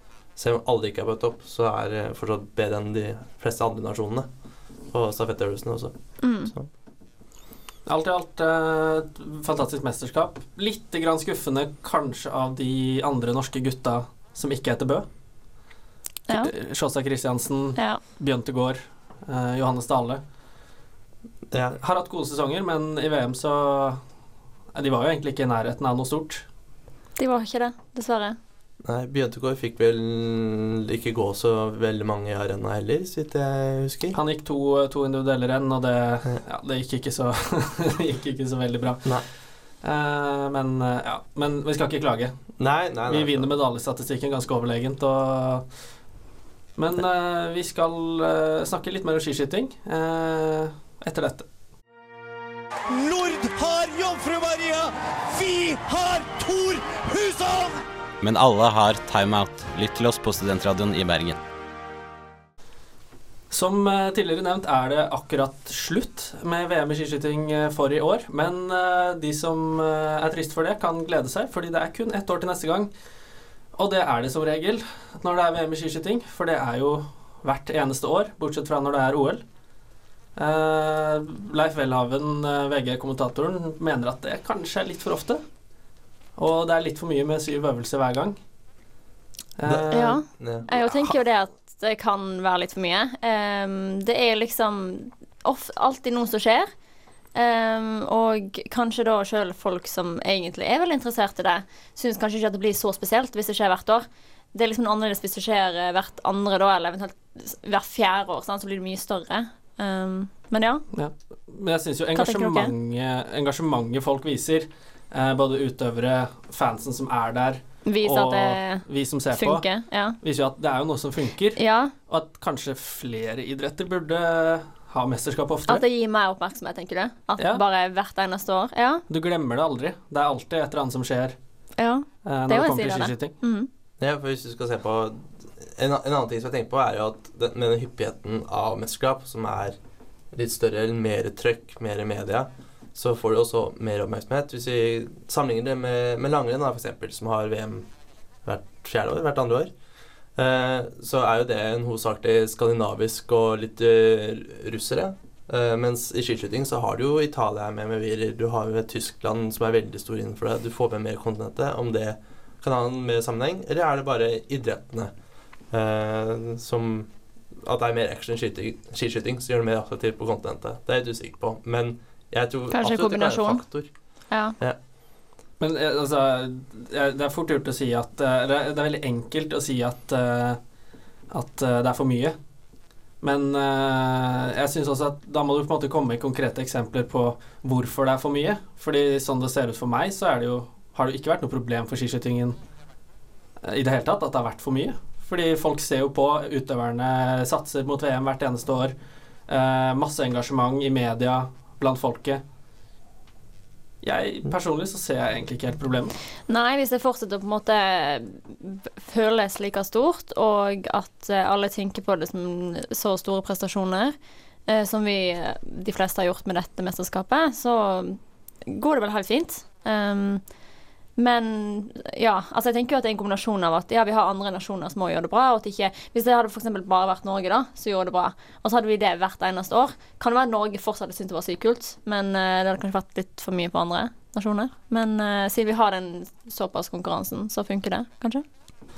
selv om alle ikke er på topp, så er det fortsatt bedre enn de fleste andre nasjonene på stafettøvelsene også. Mm. Alt i alt eh, fantastisk mesterskap. Litt grann skuffende kanskje av de andre norske gutta som ikke heter Bø. Ja. Sjåstad Kristiansen, ja. Bjørntegård, eh, Johannes Dale. Ja, Har hatt gode sesonger, men i VM så De var jo egentlig ikke i nærheten av noe stort. De var ikke det, dessverre. Nei, Bjøntegård fikk vel ikke gå så veldig mange i arena heller, så vidt jeg husker. Han gikk to, to individuelle renn, og det, ja, det gikk, ikke så, det gikk ikke så veldig bra. Nei. Uh, men, uh, ja, men vi skal ikke klage. Nei, nei, nei. Vi vinner medaljestatistikken ganske overlegent. Og, men uh, vi skal snakke litt mer om skiskyting eh, etter dette. Nord har Jomfru Maria! Vi har Tor Hushovd! Men alle har timeout. Lytt til oss på Studentradioen i Bergen. Som eh, tidligere nevnt er det akkurat slutt med VM i skiskyting eh, for i år. Men eh, de som er trist for det, kan glede seg, fordi det er kun ett år til neste gang. Og det er det som regel når det er VM i skiskyting, for det er jo hvert eneste år, bortsett fra når det er OL. Leif Welhaven, VG-kommentatoren, mener at det kanskje er litt for ofte. Og det er litt for mye med syv øvelser hver gang. Eh, Ja. Ja. Jeg tenker jo det at det kan være litt for mye. Um, det er liksom off, alltid noe som skjer. Um, og kanskje da sjøl folk som egentlig er veldig interessert i det, syns kanskje ikke at det blir så spesielt hvis det skjer hvert år. Det er liksom annerledes hvis det skjer eh, hvert andre da, eller eventuelt hvert fjerde år. Sant? Så blir det mye større. Um, men ja. Ja. Men jeg syns jo engasjementet, engasjementet folk viser, eh, både utøvere, fansen som er der, Vis og at det vi som ser funker. Ja. på, viser jo at det er jo noe som funker, ja. og at kanskje flere idretter burde ha mesterskap At det gir mer oppmerksomhet, tenker du? At Ja. bare hvert eneste år? Ja. Du glemmer det aldri. Det er alltid et eller annet som skjer ja. eh, når Det det, er kommer til skiskyting. Mm. Ja, for hvis du skal se på En, en annen ting som jeg tenker på, er jo at den, med den hyppigheten av mesterskap, som er litt større, eller mer trøkk, mer media, så får du også mer oppmerksomhet. Hvis vi sammenligner det med, med langrenn, f.eks., som har VM hvert fjerde år, hvert andre år, eh, så er jo det en hovedsakelig skandinavisk og litt eh, russere. Eh, mens i skiskyting så har du jo Italia med med virer, du har jo Tyskland som er veldig stor innenfor det, du får med mer kontinentet. Om det kan ha en mer sammenheng, eller er det bare idrettene eh, som At det er mer action skiskyting som gjør det mer attraktivt på kontinentet? Det er jeg litt usikker på, men jeg tror Kanskje absolutt det kan være en faktor. ja. Men eh, altså, eh, det er fort gjort å si at eh, Det er veldig enkelt å si at eh, at eh, det er for mye. Men eh, jeg syns også at da må du på en måte komme med konkrete eksempler på hvorfor det er for mye. Fordi sånn det ser ut for meg, så er det jo, har det jo ikke vært noe problem for skiskytingen eh, i det hele tatt at det har vært for mye. Fordi folk ser jo på, utøverne satser mot VM hvert eneste år. Eh, masse engasjement i media blant folket. Jeg personlig så ser jeg egentlig ikke helt problemet. Nei, hvis det fortsetter å på en måte føles like stort, og at eh, alle tenker på det som så store prestasjoner, eh, som vi, de fleste har gjort med dette mesterskapet, så går det vel helt fint. Um, men ja, altså jeg tenker jo at det er en kombinasjon av at ja, vi har andre nasjoner som må gjøre det bra, og at ikke Hvis det hadde f.eks. bare vært Norge, da, som gjorde det bra, og så hadde vi det hvert eneste år, kan det være at Norge fortsatt syntes det var sykt kult, men uh, det hadde kanskje vært litt for mye på andre nasjoner. Men uh, siden vi har den såpass konkurransen, så funker det kanskje.